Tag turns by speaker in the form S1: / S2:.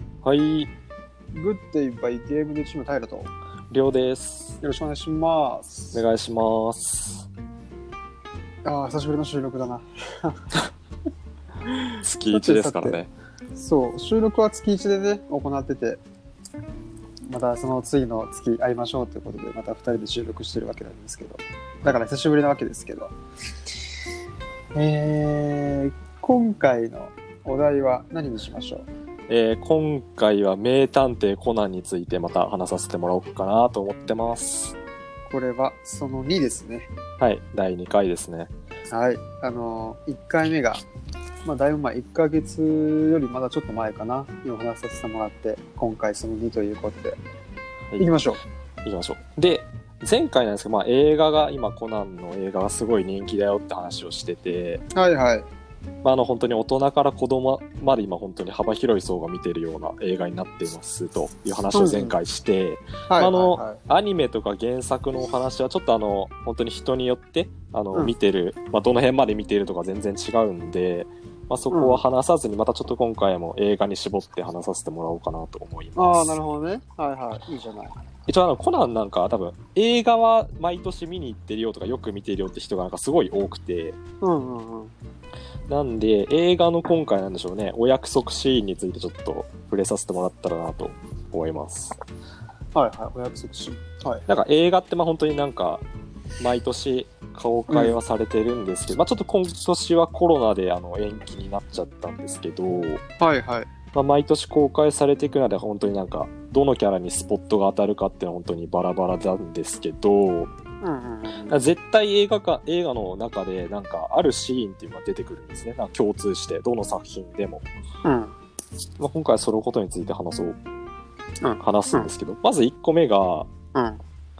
S1: はい、
S2: グッデイバイゲームでチーム平と。よ
S1: りょうです。
S2: ろしくお願いします。
S1: お願いします。
S2: ああ、久しぶりの収録だな。
S1: 月一ですからね。
S2: そう、収録は月1でね、行ってて、またその次の月会いましょうということで、また2人で収録してるわけなんですけど、だから久しぶりなわけですけど、えー、今回のお題は何にしましょう
S1: えー今回は名探偵コナンについてまた話させてもらおうかなと思ってます。
S2: これはその2ですね。
S1: はい、第2回ですね。
S2: はい、あの1回目が、まあ、だいぶ前1ヶ月よりまだちょっと前かなにお話しさせてもらって今回その2ということで、
S1: い
S2: 行きましょう
S1: いきましょう。で、前回なんですけど、まあ映画が、今コナンの映画がすごい人気だよって話をしてて、
S2: はいはい
S1: まああの本当に大人から子供まで今本当に幅広い層が見てるような映画になっていますという話を前回して、
S2: はい
S1: あの、
S2: はい
S1: アニメとか原作のお話はちょっとあの本当に人によってあの、
S2: うん
S1: 見てる、まあ、どの辺まで見ているとか全然違うんで、まあ、そこは話さずにまたちょっと今回も映画に絞って話させてもらおうかなと思います。
S2: ああなるほどねはいはいいいじゃない
S1: 一応あのコナンなんかは多分映画は毎年見に行ってるよとかよく見てるよって人がなんかすごい多くて
S2: うんうんうん
S1: なんで映画の今回なんでしょうねお約束シーンについてちょっと触れさせてもらったらなと思います。
S2: はいはいお約束しはい
S1: なんか映画ってまあ本当になんか毎年公開はされてるんですけど、まあちょっと今年はコロナであの延期になっちゃったんですけど、
S2: はいはい
S1: まあ、毎年公開されていくので本当になんかどのキャラにスポットが当たるかっていうのは本当にバラバラなんですけど
S2: うんうんうん
S1: 絶対映画か映画の中でなんかあるシーンっていうのが出てくるんですねなんか共通してどの作品でも、
S2: うん
S1: まあ、今回はそのことについて話そう、
S2: うん
S1: 話すんですけど、まず1個目が
S2: うん
S1: あ